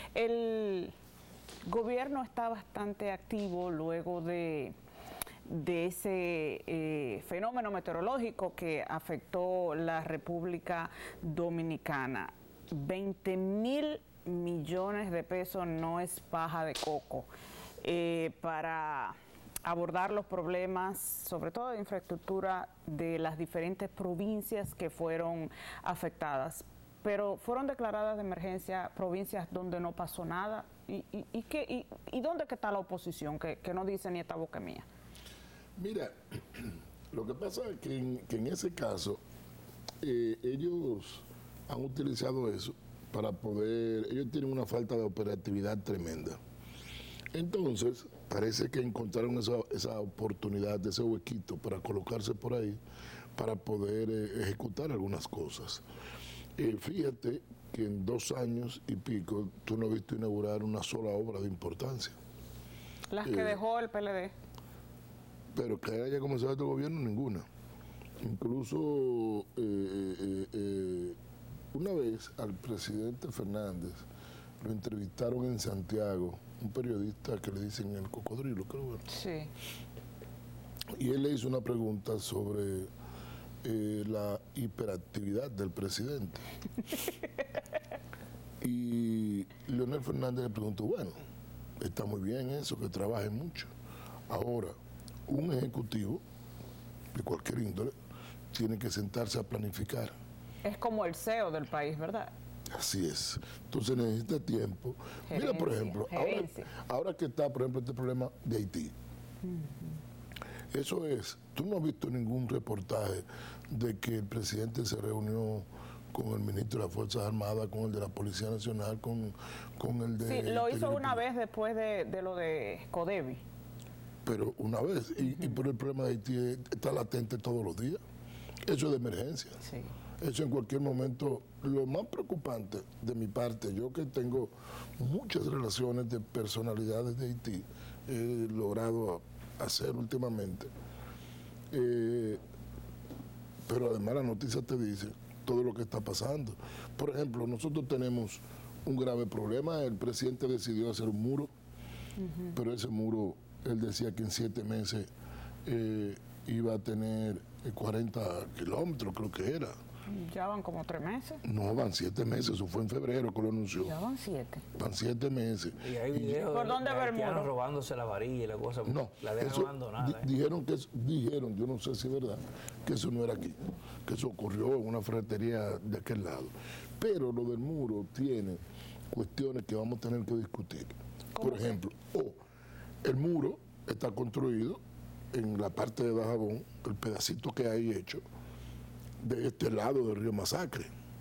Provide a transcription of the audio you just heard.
El gobierno está bastante activo luego de, de ese eh, fenómeno meteorológico que afectó la República Dominicana. 20 mil millones de pesos no es paja de coco eh, para abordar los problemas, sobre todo de infraestructura de las diferentes provincias que fueron afectadas. Pero fueron declaradas de emergencia provincias donde no pasó nada. ¿Y, y, y, dónde está la oposición que, no dice ni esta boca mía? Mira, lo que pasa es que en, ese caso eh, ellos han utilizado eso para poder, ellos tienen una falta de operatividad tremenda. Entonces, parece que encontraron esa, esa oportunidad, ese huequito para colocarse por ahí, para poder eh, ejecutar algunas cosas. Eh, fíjate que en dos años y pico tú no has visto inaugurar una sola obra de importancia. Las que eh, dejó el PLD. Pero que haya comenzado este gobierno, ninguna. Incluso una vez al presidente Fernández lo entrevistaron en Santiago, un periodista que le dicen el cocodrilo, creo. Sí. Y él le hizo una pregunta sobre eh, la hiperactividad del presidente. y Leonel Fernández le preguntó, bueno, está muy bien eso, que trabaje mucho. Ahora, un ejecutivo de cualquier índole tiene que sentarse a planificar es como el CEO del país, ¿verdad? Así es. Entonces necesita tiempo. Mira, por ejemplo, ahora, que está, por ejemplo, este problema de Haití. Eso es, tú no has visto ningún reportaje de que el presidente se reunió con el ministro de las Fuerzas Armadas, con el de la Policía Nacional, con, con el de... Sí, lo hizo una vez después de, lo de Codevi. Pero una vez, y, y por el problema de Haití está latente todos los días. Eso es de emergencia. Sí. Eso en cualquier momento, lo más preocupante de mi parte, yo que tengo muchas relaciones de personalidades de Haití, he logrado hacer últimamente, eh, pero además la noticia te dice todo lo que está pasando. Por ejemplo, nosotros tenemos un grave problema, el presidente decidió hacer un muro, pero ese muro, él decía que en siete meses eh, iba a tener 40 kilómetros, creo que era. Ya van como tres meses. No, van siete meses, eso fue en febrero que lo anunció. Ya van siete. Van siete meses. Y hay videos ¿Por dónde ver robándose la varilla y la cosa. No, la dejan abandonada. ¿eh? Dijeron que dijeron, yo no sé si es verdad, que eso no era aquí, que eso ocurrió en una ferretería de aquel lado. Pero lo del muro tiene cuestiones que vamos a tener que discutir. Por ejemplo, o el muro está construido en la parte de Dajabón, el pedacito que hay hecho, de este lado del río Masacre.